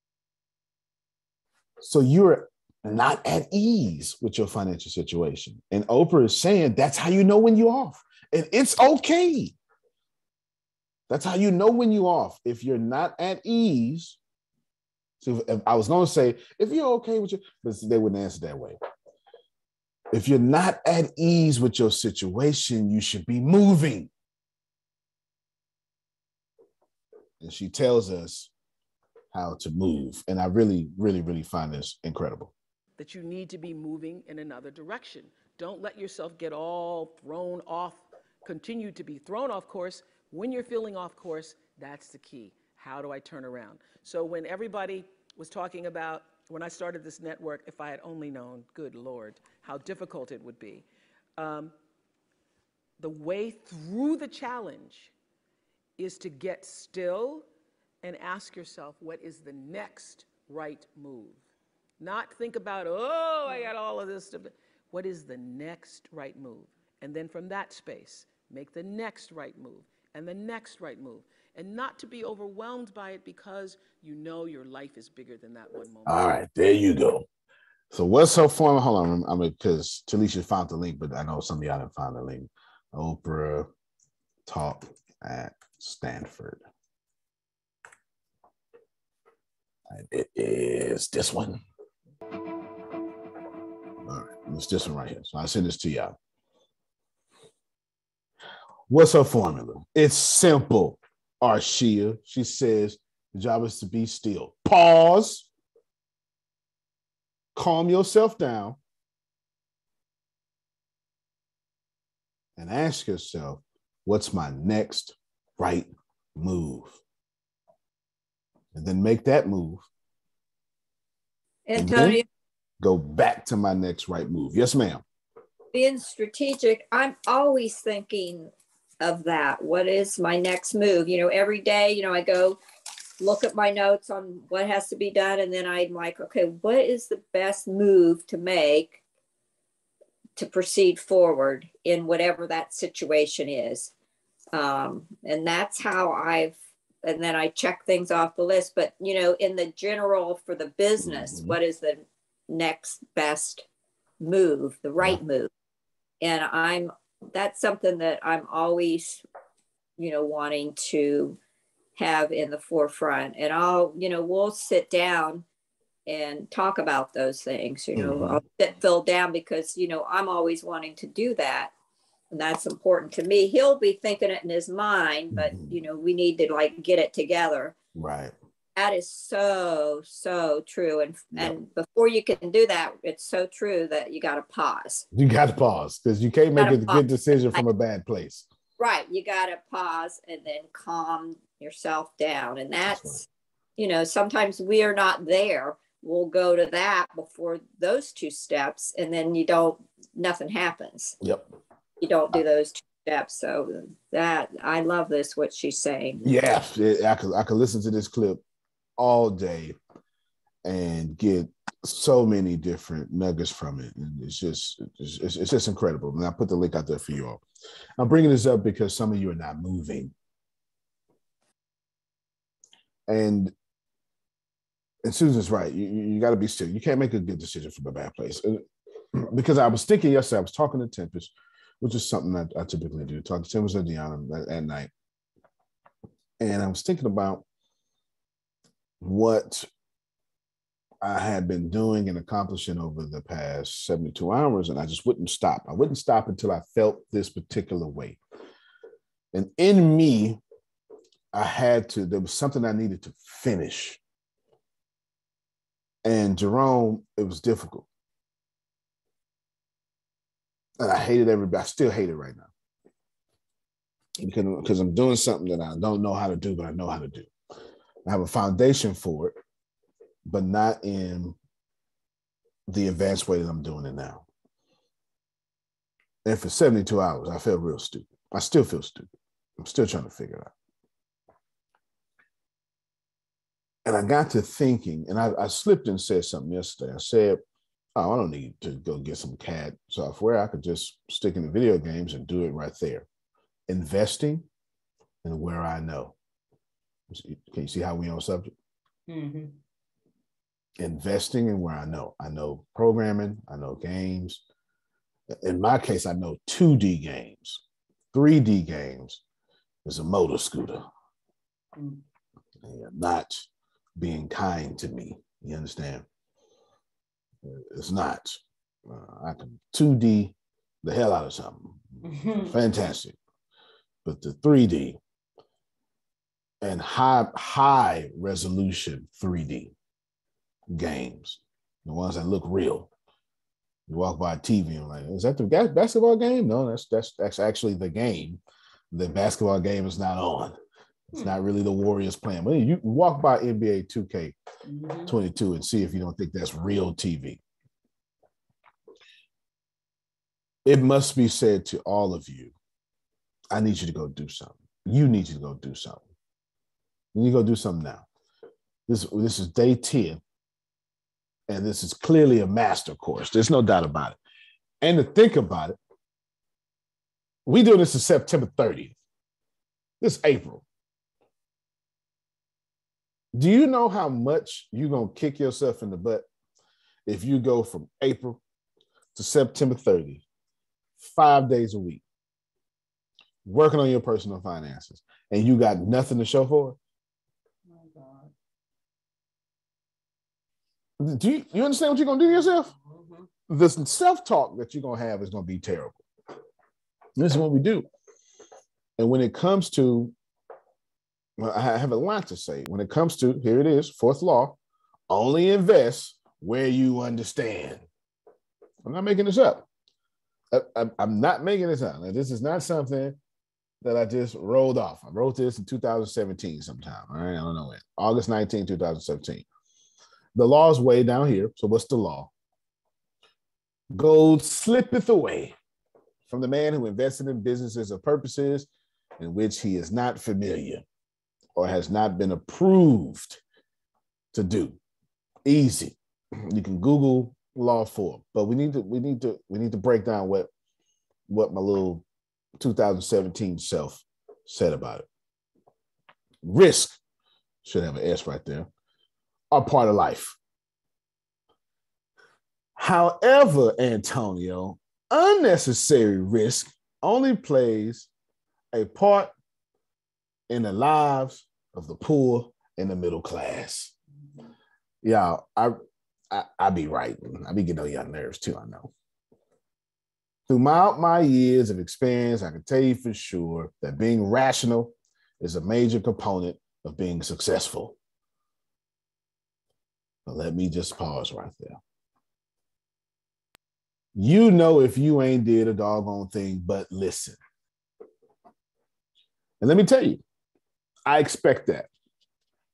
So you're not at ease with your financial situation. And Oprah is saying that's how you know when you're off. And it's okay. That's how you know when you're off. If you're not at ease, so if, if I was going to say, if you're okay with you, but they wouldn't answer that way. If you're not at ease with your situation, you should be moving. And she tells us how to move. And I really, really, really find this incredible. That you need to be moving in another direction. Don't let yourself get all thrown off, continue to be thrown off course. When you're feeling off course, that's the key. How do I turn around? So when everybody was talking about when I started this network, if I had only known, good Lord, how difficult it would be. Um, the way through the challenge is to get still and ask yourself, what is the next right move? Not think about, oh, I got all of this. What is the next right move? And then from that space, make the next right move and the next right move. And not to be overwhelmed by it because you know your life is bigger than that one moment. All right, there you go. So what's her form? Hold on, I mean, because Talisha found the link, but I know some of y'all didn't find the link. Oprah talk at Stanford. And it is this one. All right, it's this one right here. So I send this to y'all. What's her formula? It's simple, Arshia. She says the job is to be still. Pause. Calm yourself down. And ask yourself, what's my next right move? And then make that move. And then Antonio, go back to my next right move. Yes, ma'am. being strategic, I'm always thinking of that. What is my next move? You know, every day, you know, I go look at my notes on what has to be done. And then I'm like, okay, what is the best move to make to proceed forward in whatever that situation is? Um, and that's how I've, and then I check things off the list. But, you know, in the general for the business, Mhm. what is the next best move, the right move? And I'm, that's something that I'm always, you know, wanting to have in the forefront. And I'll, you know, we'll sit down and talk about those things. You know, Mhm. I'll sit Phil down because, you know, I'm always wanting to do that. And that's important to me. He'll be thinking it in his mind, but, Mhm. you know, we need to like get it together. Right. That is so, so true. And, Yep. and before you can do that, it's so true that you got to pause. You got to pause because you can't make Gotta a good decision from a bad place. Right. You got to pause and then calm yourself down. And That's that's, you know, sometimes we are not there. We'll go to that before those two steps, and then you don't, nothing happens. Yep. You don't do those two steps. So that, I love this, what she's saying. Yeah, I could I could listen to this clip all day and get so many different nuggets from it, and it's just it's, it's, just incredible. And I put the link out there for you all. I'm bringing this up because some of you are not moving, and and Susan's right. You you, you got to be still. You can't make a good decision from a bad place. And- because I was thinking yesterday, I was talking to Tempest, which is something that I typically do. Talk to Tempest and Deanna at, at night, and I was thinking about what I had been doing and accomplishing over the past 72 hours, and I just wouldn't stop. I wouldn't stop until I felt this particular way. And in me, I had to, there was something I needed to finish. And Jerome, it was difficult. And I hated everybody. I still hate it right now. Because, because I'm doing something that I don't know how to do, but I know how to do. I have a foundation for it, but not in the advanced way that I'm doing it now. And for 72 hours, I felt real stupid. I still feel stupid. I'm still trying to figure it out. And I got to thinking, and I, I slipped and said something yesterday. I said, Oh, I don't need to go get some CAD software. I could just stick in the video games and do it right there. Investing in where I know. Can you see how we on subject? Mhm. Investing in where I know. I know programming, I know games. In my case, I know 2D games. 3D games is a motor scooter. Mm. Not being kind to me. You understand? It's not. Uh, I can 2D the hell out of something. Fantastic. But the 3D and high high resolution 3D games, the ones that look real. You walk by a TV and like, is that the basketball game? No, that's that's that's actually the game. The basketball game is not on. It's Hmm. not really the Warriors playing. But you walk by NBA 2K Mhm. 22 and see if you don't think that's real TV. It must be said to all of you I need you to go do something. You need you to go do something. You need to go do something now. This, this is day 10. And this is clearly a master course. There's no doubt about it. And to think about it, we do this is September 30th. This April. Do you know how much you're gonna kick yourself in the butt if you go from April to September 30th, five days a week, working on your personal finances, and you got nothing to show for it? My God. Do you, you understand what you're gonna do to yourself? Mhm. The self-talk that you're gonna have is gonna be terrible. This is what we do. And when it comes to, well, I have a lot to say. When it comes to, here it is, fourth law, only invest where you understand. I'm not making this up. I, I'm not making this up. Now, this is not something that I just rolled off. I wrote this in 2017 sometime. All right. I don't know when. August 19, 2017. The law is way down here. So what's the law? Gold slippeth away from the man who invested in businesses or purposes in which he is not familiar or has not been approved to do. Easy. You can Google law for, but we need to we need to we need to break down what what my little 2017 self said about it. Risk should have an S right there. Are part of life. However, Antonio, unnecessary risk only plays a part in the lives of the poor and the middle class. Y'all, I, I I be writing. I be getting on y'all nerves too, I know. Throughout my years of experience, I can tell you for sure that being rational is a major component of being successful. Let me just pause right there. You know if you ain't did a doggone thing but listen. And let me tell you, I expect that.